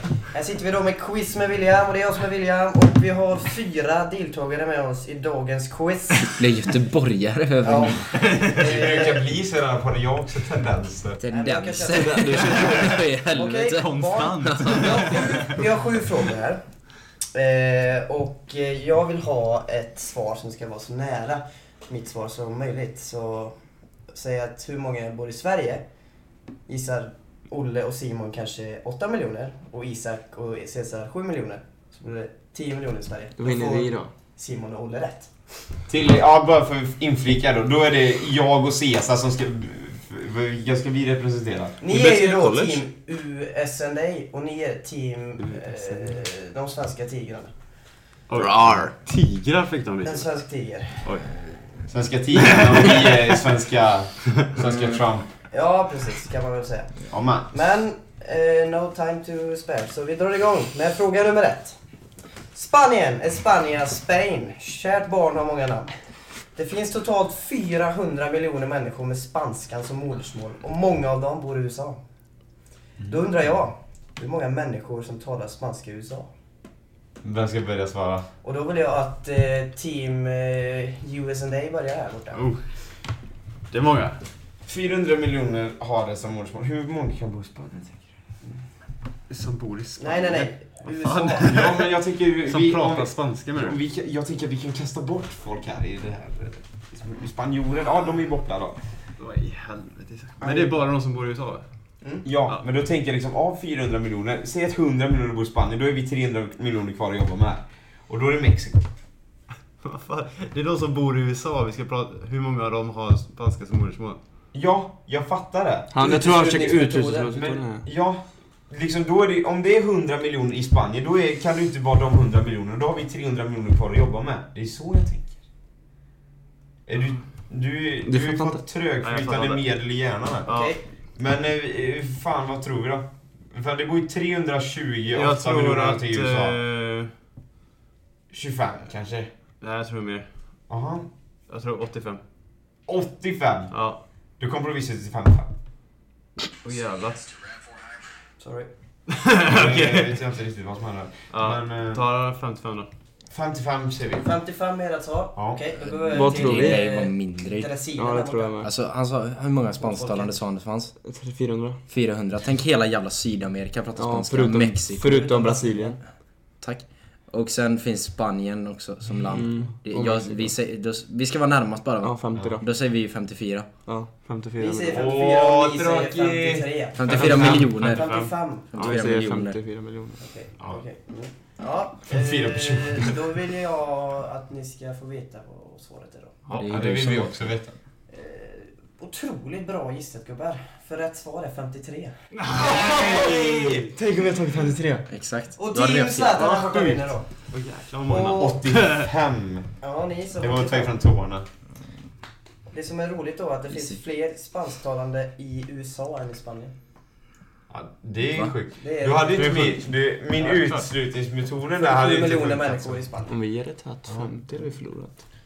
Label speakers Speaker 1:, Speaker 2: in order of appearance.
Speaker 1: Här sitter vi då med quiz med William och det är jag som är William och vi har fyra deltagare med oss i dagens quiz.
Speaker 2: Blev göteborgare över
Speaker 1: Ja.
Speaker 2: nu.
Speaker 3: Det brukar bli sådana, har jag också tendenser.
Speaker 2: Tendenser.
Speaker 1: Du
Speaker 2: I
Speaker 1: Okej,
Speaker 2: helvete.
Speaker 1: barn. Vi har sju- Vi har sju frågor här. Eh, och eh, jag vill ha ett svar som ska vara så nära mitt svar som möjligt. Så säg att hur många bor i Sverige? Gissar Olle och Simon kanske 8 miljoner och Isak och Cesar 7 miljoner. Så blir det 10 miljoner i Sverige.
Speaker 4: Då vinner
Speaker 1: får
Speaker 4: vi då.
Speaker 1: Simon och Olle rätt.
Speaker 3: Till, ja, bara för att inflika då. Då är det jag och Cesar som ska... Vilka ska vi representera?
Speaker 1: Ni
Speaker 5: Det är
Speaker 1: är ju
Speaker 5: bäst i
Speaker 1: då
Speaker 5: college.
Speaker 1: team USNA och ni är team eh, de svenska tigrarna.
Speaker 5: Rar. Tigrar fick de
Speaker 1: En
Speaker 5: lite.
Speaker 1: svensk tiger.
Speaker 3: Svenska Tigrarna och vi är svenska... Svenska Trump.
Speaker 1: Ja, precis kan man väl säga.
Speaker 3: Ja, man.
Speaker 1: Men eh, no time to spare, så vi drar igång med fråga nummer ett. Spanien, Espania, Spain. Kärt barn har många namn. Det finns totalt 400 miljoner människor med spanskan som modersmål och många av dem bor i USA.
Speaker 5: Mm.
Speaker 1: Då undrar jag, hur många människor som talar spanska i USA?
Speaker 3: Vem ska börja svara?
Speaker 1: Och då vill jag att eh, team eh, USA börjar här borta.
Speaker 5: Oh. Det är många.
Speaker 3: 400 miljoner har det som modersmål. Hur många kan bo i Spanien?
Speaker 5: Som bor i Spanien.
Speaker 1: Nej, nej, nej. USA.
Speaker 5: fan?
Speaker 3: Ja, men jag tycker vi...
Speaker 5: Som
Speaker 3: vi-
Speaker 5: pratar
Speaker 3: om-
Speaker 5: spanska med
Speaker 3: om
Speaker 5: du?
Speaker 3: vi kan- Jag tycker att vi kan kasta bort folk här i det här... eh, Spanjorer, ja de är borta då.
Speaker 5: Vad i helvete Isak. Men det är bara de som bor i USA va?
Speaker 3: Ja, men då tänker jag liksom av 400 miljoner, säg att 100 miljoner bor i Spanien, då är vi 300 miljoner kvar att jobba med. Och då är det Mexiko.
Speaker 5: Vad fan? Det är de som bor i USA. Vi ska prata... Hur många av dem har spanska som modersmål?
Speaker 3: Ja, jag fattar det.
Speaker 4: Han, jag tror han försöker
Speaker 1: Uteslutningsmetoden.
Speaker 4: uteslutningsmetoden här.
Speaker 3: Men ja, liksom då är det, om det är 100 miljoner i Spanien, då är, kan du inte vara de 100 miljonerna. Då har vi 300 miljoner kvar att jobba med. Det är så jag tänker. Är du, du,
Speaker 4: Du
Speaker 3: du har ju
Speaker 4: fattar
Speaker 3: fått
Speaker 5: Nej, jag
Speaker 3: trögflytande
Speaker 5: fattar inte.
Speaker 3: medel i hjärnan här.
Speaker 5: Ja.
Speaker 1: Okej.
Speaker 3: Men eh, eh, fan, vad tror vi då? För det går ju 320
Speaker 5: Jag,
Speaker 3: jag
Speaker 5: tror
Speaker 3: miljoner
Speaker 5: att...
Speaker 3: till USA.
Speaker 5: eh,
Speaker 3: 25 kanske?
Speaker 5: Nej, jag tror mer.
Speaker 3: Aha.
Speaker 5: Jag tror 85.
Speaker 3: 85!
Speaker 5: Ja.
Speaker 3: Du kompromissar till 55.
Speaker 5: Åh jävlar.
Speaker 1: Sorry.
Speaker 3: Eh, Jag
Speaker 5: Okej.
Speaker 3: vet inte riktigt vad som händer.
Speaker 5: Ja,
Speaker 3: Men, eh,
Speaker 5: ta 55 då.
Speaker 3: 55 säger vi.
Speaker 1: 55 är rätt svar.
Speaker 3: Ja.
Speaker 1: Okej, då går vi
Speaker 4: Vad
Speaker 1: till,
Speaker 4: tror vi?
Speaker 1: eh,
Speaker 2: Det var mindre.
Speaker 1: dressinen
Speaker 4: Ja,
Speaker 1: där
Speaker 4: det tror jag
Speaker 1: borta.
Speaker 4: med.
Speaker 2: Alltså han sa, hur många spansktalande sa han det fanns?
Speaker 4: 400.
Speaker 2: 400. Tänk hela jävla Sydamerika pratar
Speaker 4: Ja,
Speaker 2: spanska.
Speaker 4: förutom,
Speaker 2: Mexiko.
Speaker 4: förutom Brasilien.
Speaker 2: Tack. Och sen finns Spanien också som land.
Speaker 4: Mm.
Speaker 2: Det,
Speaker 4: Och
Speaker 2: jag,
Speaker 4: Mexiko.
Speaker 2: vi, säger, då, vi ska vara närmast bara
Speaker 4: Ja,
Speaker 2: va?
Speaker 4: 50 då.
Speaker 2: Då säger vi 54.
Speaker 4: Ja, 54.
Speaker 1: Vi säger 54
Speaker 3: Åh,
Speaker 1: och ni säger
Speaker 3: tråkigt.
Speaker 1: 53.
Speaker 2: 54
Speaker 5: 55.
Speaker 2: miljoner.
Speaker 1: 55?
Speaker 4: Ja,
Speaker 2: 54
Speaker 4: vi säger
Speaker 2: miljoner.
Speaker 4: 54 miljoner.
Speaker 1: Okej.
Speaker 3: Ja.
Speaker 1: okej. Mm. Ja,
Speaker 3: Fyra
Speaker 1: eh, då vill jag att ni ska få veta vad svaret är då.
Speaker 2: Ja, det är
Speaker 3: Ja, det
Speaker 2: du
Speaker 3: vill
Speaker 2: som-
Speaker 3: vi också veta.
Speaker 1: Eh, otroligt bra gissat gubbar. För rätt svar är 53.
Speaker 4: Tänk om vi har tagit 53.
Speaker 2: Exakt.
Speaker 1: Och
Speaker 2: Då hade vi
Speaker 1: Team
Speaker 2: haft
Speaker 1: Zlatan
Speaker 5: Ja,
Speaker 1: är borta
Speaker 5: sjukt.
Speaker 1: vinner då.
Speaker 5: Åh jäklar vad många.
Speaker 1: Och-
Speaker 3: 85!
Speaker 1: Ja, ni gissar
Speaker 3: Det var
Speaker 1: 55.
Speaker 3: två från tårna.
Speaker 1: Det som är roligt då är att det
Speaker 2: Easy.
Speaker 1: finns fler spansktalande i USA än i Spanien.
Speaker 3: Ja, det är
Speaker 2: Va?
Speaker 3: sjukt.
Speaker 1: Det är
Speaker 3: Du hade inte
Speaker 5: Det är
Speaker 3: min, du, min
Speaker 5: Ja, klart.
Speaker 3: utslutningsmetod den där hade
Speaker 1: 47
Speaker 3: inte
Speaker 1: miljoner
Speaker 3: funkat,
Speaker 1: människor i
Speaker 3: alltså.
Speaker 1: Spanien.
Speaker 4: Om vi hade tagit 50 hade vi förlorat.